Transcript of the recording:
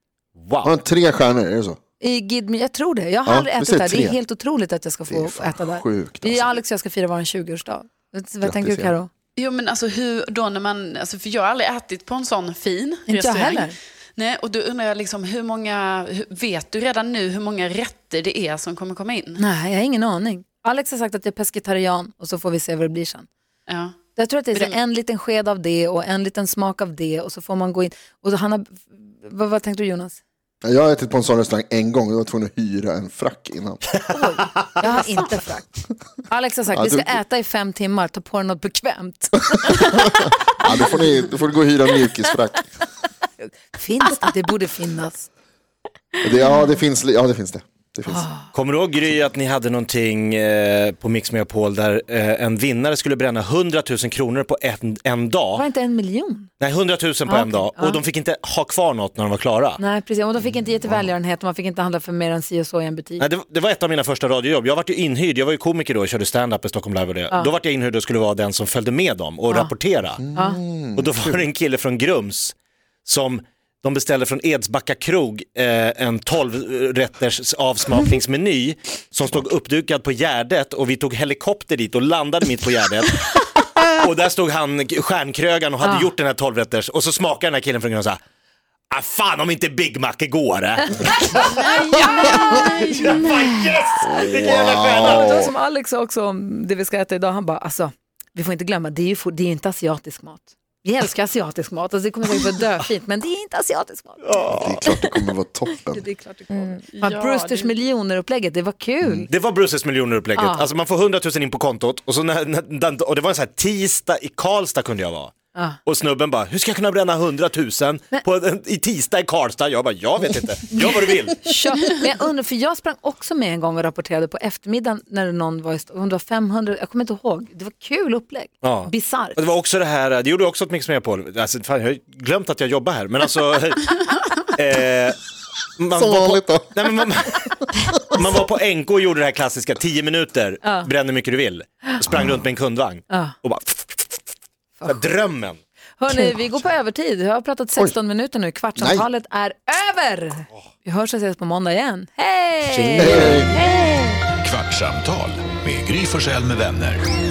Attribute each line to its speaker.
Speaker 1: Har
Speaker 2: Wow.
Speaker 1: han tre stjärnor? Är det så?
Speaker 3: I Gidmi, jag tror det. Jag har
Speaker 1: Ja,
Speaker 3: aldrig
Speaker 1: vi
Speaker 3: ätit
Speaker 1: säger
Speaker 3: där. Det är
Speaker 1: tre.
Speaker 3: helt otroligt att jag ska
Speaker 1: Det
Speaker 3: få
Speaker 1: är fan
Speaker 3: äta där.
Speaker 1: sjukt,
Speaker 3: Vi,
Speaker 1: alltså.
Speaker 3: Alex och jag ska fira vår 20-årsdag. Vad tänker du
Speaker 1: Grattis, ja.
Speaker 3: Karo?
Speaker 4: Jo men alltså hur då när man, alltså, för jag har aldrig ätit på en sån fin
Speaker 3: jag
Speaker 4: restaurang.
Speaker 3: heller.
Speaker 4: Nej, och då undrar jag liksom hur många, hur- vet du redan nu hur många rätter det är som kommer komma in?
Speaker 3: Nej, jag har ingen aning. Alex har sagt att jag är pescetarian och så får vi se vad det blir sen.
Speaker 4: Ja.
Speaker 3: Jag tror att det är
Speaker 4: Men
Speaker 3: så
Speaker 4: det-
Speaker 3: en liten sked av det och en liten smak av det och så får man gå in. Och så Hanna, vad, vad tänkte du Jonas?
Speaker 1: Ja, Jag har ätit på en sån restaurang en gång. Jag var tvungen att hyra en frack innan.
Speaker 3: Jag har inte frack. Alex har sagt
Speaker 1: Ja,
Speaker 3: vi ska
Speaker 1: du-
Speaker 3: äta i fem timmar, ta på dig något bekvämt.
Speaker 1: Ja, då, får ni, då får du gå och hyra en mjukisfrack.
Speaker 3: Finns det? Det borde finnas.
Speaker 1: Det, ja, det finns, li- ja, det finns det. det finns.
Speaker 2: Kommer du ihåg Gry att ni hade någonting eh, på Mix Megapol där eh, en vinnare skulle bränna 100 000 kronor på en, en dag?
Speaker 3: Var det inte en miljon?
Speaker 2: Nej, 100 000 på
Speaker 3: Ah,
Speaker 2: en dag.
Speaker 3: okej. Ja.
Speaker 2: Och de fick inte ha kvar något när de var klara.
Speaker 3: Nej, precis. Och de fick inte ge till välgörenhet och man fick inte handla för mer än si och så i en butik.
Speaker 2: Nej, det, det var ett av mina första radiojobb. Jag var ju inhyrd, jag var ju komiker då och körde stand-up i Stockholm Live och det. Då var jag inhyrd och skulle vara den som följde med dem och rapportera. Och då var det en kille från Grums som de beställde från Edsbacka krog eh, en 12-rätters avsmakningsmeny som stod uppdukad på Gärdet och vi tog helikopter dit och landade mitt på Gärdet. och där stod han, stjärnkrögan, och hade gjort den här 12-rätters och så smakade den här killen från Grums så här, Ah, fan om inte Big Mac går! Eh. Jag bara, yes! Vilken jävla stjärna!
Speaker 3: Det var som Alex sa också om det vi ska äta idag, han bara alltså, vi får inte glömma, det är ju, for, det är ju inte asiatisk mat. Vi älskar asiatisk mat, alltså, det kommer säkert vara döfint, men det är inte asiatisk mat.
Speaker 1: Det är klart det kommer vara toppen.
Speaker 3: Det är klart det kommer. Fan, Brewsters miljoner-upplägget, det var kul.
Speaker 2: Det var Bruces miljoner-upplägget. Alltså man får 100 000 in på kontot och, så när, när, den- och det var en sån här tisdag i Karlstad kunde jag vara. Och snubben bara, hur ska jag kunna bränna 100 000 på en, i tisdag i Karlstad? Jag bara, jag vet inte. Gör vad du vill.
Speaker 3: Kör. Men jag undrar, för jag sprang också med en gång och rapporterade på eftermiddagen när någon var i st- om det var 500, jag kommer inte ihåg. Det var kul upplägg.
Speaker 2: Ja.
Speaker 3: Bisarrt.
Speaker 2: Och det var också det här, det gjorde jag också ett Mix Megapol, alltså, fan, jag har ju glömt att jag jobbar här, men alltså... eh, man
Speaker 1: Som
Speaker 2: var på-
Speaker 1: vanligt då.
Speaker 2: Nej, men man, man var på NK och gjorde det här klassiska, 10 minuter, bränn hur mycket du vill, sprang runt med en kundvagn och bara... Så här, drömmen!
Speaker 3: Hörni, vi går på övertid. Jag har pratat 16 minuter nu. Kvartsamtalet är över. Vi hörs och ses på måndag igen. Hej!
Speaker 5: Kvartsamtal med Gry Forssell med vänner.